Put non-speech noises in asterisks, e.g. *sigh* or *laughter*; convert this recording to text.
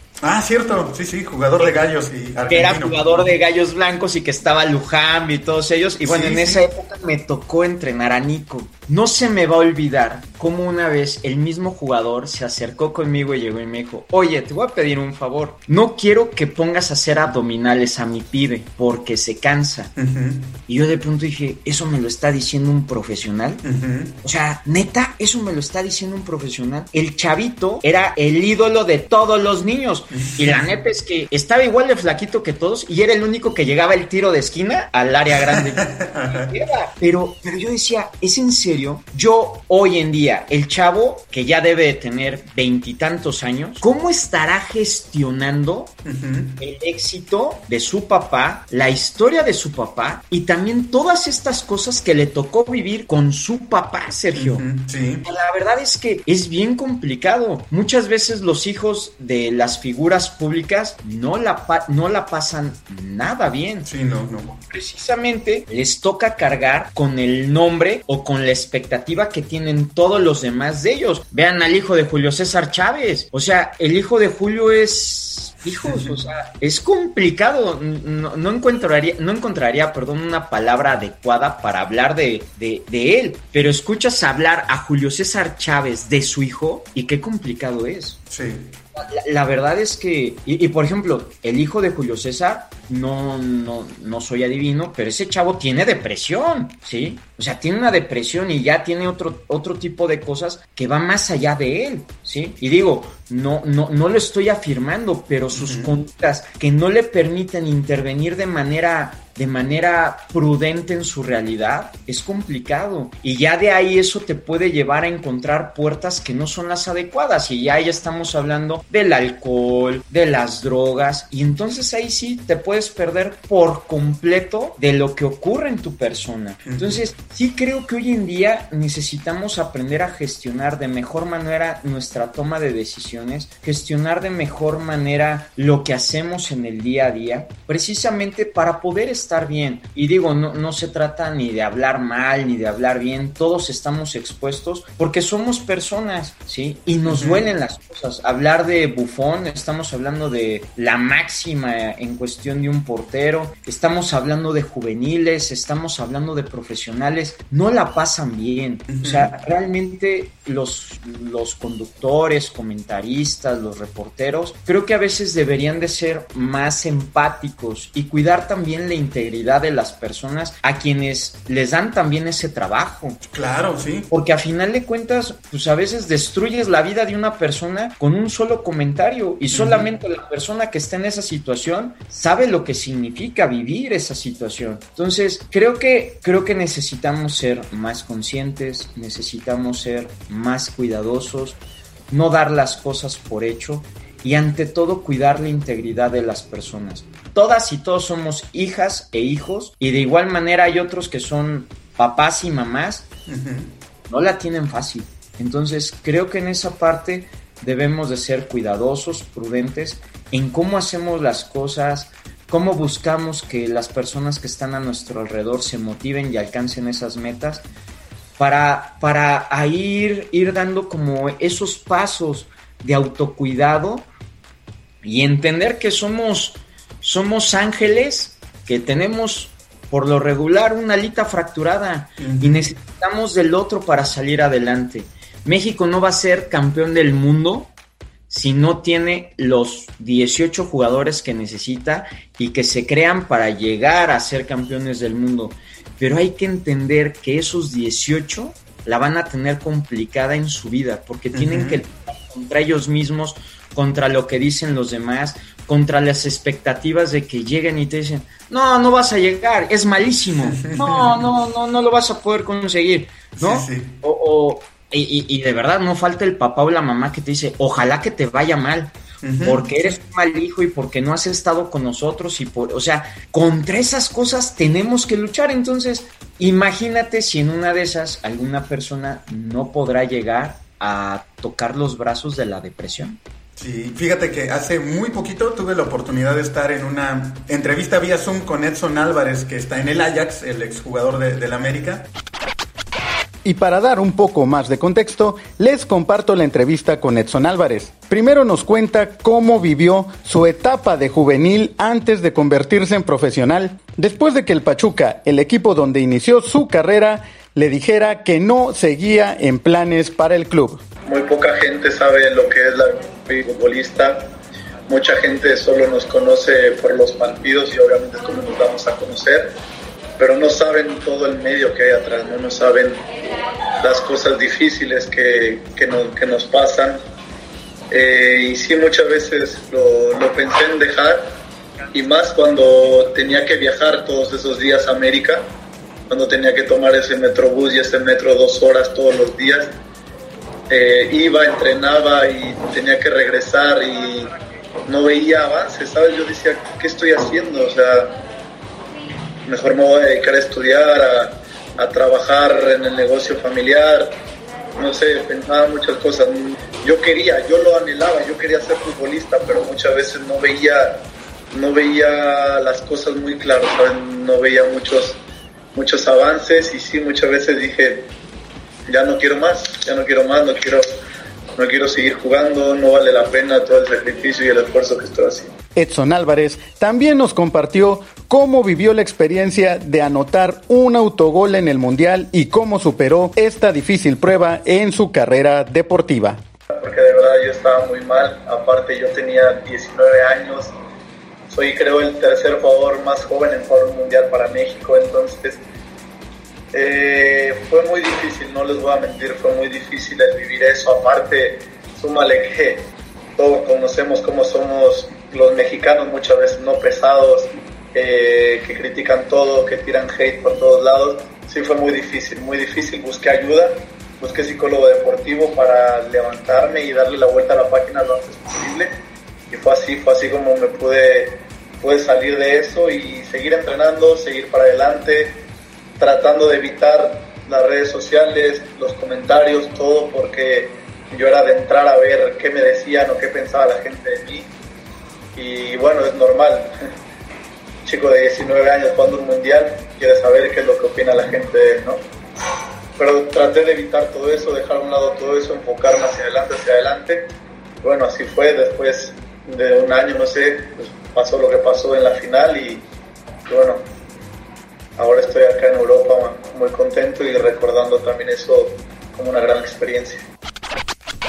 Ah, cierto, sí, sí, jugador de gallos y argentino. Que era jugador de gallos blancos y que estaba Luján y todos ellos. Y bueno, en esa época me tocó entrenar a Nico. No se me va a olvidar cómo una vez el mismo jugador se acercó conmigo y llegó y me dijo, oye, te voy a pedir un favor. No quiero que pongas a hacer abdominales a mi pibe porque se cansa. Y yo de pronto dije, ¿eso me lo está diciendo un profesional? O sea, neta, eso me lo está diciendo un profesional. El chavito era el ídolo de todos los niños. Y la neta es que estaba igual de flaquito que todos y era el único que llegaba el tiro de esquina al área grande. *laughs* pero, pero yo decía, ¿es en serio? Yo hoy en día, el chavo que ya debe de tener veintitantos años, ¿cómo estará gestionando el éxito de su papá, la historia de su papá y también todas estas cosas que le tocó vivir con su papá, Sergio? La verdad es que es bien complicado. Muchas veces los hijos de las figuras públicas no la, no la pasan nada bien. Sí, no, no. Precisamente les toca cargar con el nombre o con la expectativa que tienen todos los demás de ellos. Vean al hijo de Julio César Chávez. O sea, el hijo de Julio es hijos, o sea, *laughs* es complicado. No, encontraría, no encontraría, perdón, una palabra adecuada para hablar de, de, él. Pero escuchas hablar a Julio César Chávez de su hijo y qué complicado es. Sí. La, verdad es que, y, por ejemplo, el hijo de Julio César, no, no, no soy adivino, pero ese chavo tiene depresión, ¿sí? O sea, tiene una depresión y ya tiene otro, otro tipo de cosas que va más allá de él, ¿sí? Y digo, no, no, no lo estoy afirmando, pero sus conductas que no le permiten intervenir de manera de manera prudente en su realidad, es complicado. Y ya de ahí eso te puede llevar a encontrar puertas que no son las adecuadas. Y ya, ya estamos hablando del alcohol, de las drogas. Y entonces ahí sí te puedes perder por completo de lo que ocurre en tu persona. Entonces, sí creo que hoy en día necesitamos aprender a gestionar de mejor manera nuestra toma de decisiones, gestionar de mejor manera lo que hacemos en el día a día, precisamente para poder estar bien. Y digo, no, no se trata ni de hablar mal ni de hablar bien, todos estamos expuestos porque somos personas, ¿sí? Y nos duelen las cosas. Hablar de bufón, estamos hablando de la máxima en cuestión de un portero, estamos hablando de juveniles, estamos hablando de profesionales, no la pasan bien. O sea, realmente los, los conductores, comentaristas, los reporteros, creo que a veces deberían de ser más empáticos y cuidar también la integridad de las personas a quienes les dan también ese trabajo. Claro, sí. Porque a final de cuentas, pues a veces destruyes la vida de una persona con un solo comentario y solamente la persona que está en esa situación sabe lo que significa vivir esa situación. Entonces, creo que creo que necesitamos ser más conscientes, necesitamos ser más cuidadosos, no dar las cosas por hecho y ante todo cuidar la integridad de las personas. Todas y todos somos hijas e hijos y de igual manera hay otros que son papás y mamás, no la tienen fácil. Entonces creo que en esa parte debemos de ser cuidadosos, prudentes en cómo hacemos las cosas, cómo buscamos que las personas que están a nuestro alrededor se motiven y alcancen esas metas para, para ir, ir dando como esos pasos de autocuidado y entender que somos, somos ángeles que tenemos por lo regular una alita fracturada y necesitamos del otro para salir adelante. México no va a ser campeón del mundo si no tiene los 18 jugadores que necesita y que se crean para llegar a ser campeones del mundo. Pero hay que entender que esos 18 la van a tener complicada en su vida porque tienen que contra ellos mismos, contra lo que dicen los demás, contra las expectativas de que lleguen y te dicen, no, no vas a llegar, es malísimo, no, no, no, no lo vas a poder conseguir, ¿no? O, y, de verdad no falta el papá o la mamá que te dice, ojalá que te vaya mal, porque eres un mal hijo y porque no has estado con nosotros y por, o sea, contra esas cosas tenemos que luchar, entonces imagínate si en una de esas alguna persona no podrá llegar a tocar los brazos de la depresión. Sí, fíjate que hace muy poquito tuve la oportunidad de estar en una entrevista vía Zoom con Edson Álvarez, que está en el Ajax, el exjugador de, del América. Y para dar un poco más de contexto, les comparto la entrevista con Edson Álvarez. Primero nos cuenta cómo vivió su etapa de juvenil antes de convertirse en profesional, después de que el Pachuca, el equipo donde inició su carrera, le dijera que no seguía en planes para el club. Muy poca gente sabe lo que es la futbolista. Mucha gente solo nos conoce por los partidos y obviamente es como nos vamos a conocer, pero no saben todo el medio que hay atrás, no, saben las cosas difíciles que, que, nos, pasan. Eh, y sí, muchas veces lo, lo pensé en dejar, y más cuando tenía que viajar todos esos días a América, cuando tenía que tomar ese metrobús y ese metro dos horas todos los días eh, iba, entrenaba y tenía que regresar y no veía avances, ¿sabes? Yo decía, ¿qué estoy haciendo? O sea, mejor me voy a dedicar a estudiar, a, trabajar en el negocio familiar, no sé, pensaba muchas cosas. Yo quería, yo lo anhelaba, yo quería ser futbolista, pero muchas veces no veía, no veía las cosas muy claras, no veía muchos, muchos avances y sí, muchas veces dije, ya no quiero más, ya no quiero más, no quiero, no quiero seguir jugando, no vale la pena todo el sacrificio y el esfuerzo que estoy haciendo. Edson Álvarez también nos compartió cómo vivió la experiencia de anotar un autogol en el Mundial y cómo superó esta difícil prueba en su carrera deportiva. Porque de verdad yo estaba muy mal, aparte yo tenía 19 años, soy creo el tercer jugador más joven en jugar un mundial para México, entonces eh, fue muy difícil, no les voy a mentir, fue muy difícil el vivir eso. Aparte, súmale que todos conocemos cómo somos los mexicanos, muchas veces no pesados, que critican todo, que tiran hate por todos lados. Sí, fue muy difícil, muy difícil. Busqué ayuda, busqué psicólogo deportivo para levantarme y darle la vuelta a la página lo antes posible. Y fue así, fue así como me pude, pude salir de eso y seguir entrenando, seguir para adelante tratando de evitar las redes sociales, los comentarios, todo, porque yo era de entrar a ver qué me decían o qué pensaba la gente de mí. Y bueno, es normal. *laughs* chico de 19 años jugando un mundial quiere saber qué es lo que opina la gente de él, ¿no? Pero traté de evitar todo eso, dejar a un lado todo eso, enfocarme hacia adelante, hacia adelante. Bueno, así fue. Después de un año, no sé, pues pasó lo que pasó en la final y bueno, ahora estoy acá en Europa muy contento y recordando también eso como una gran experiencia.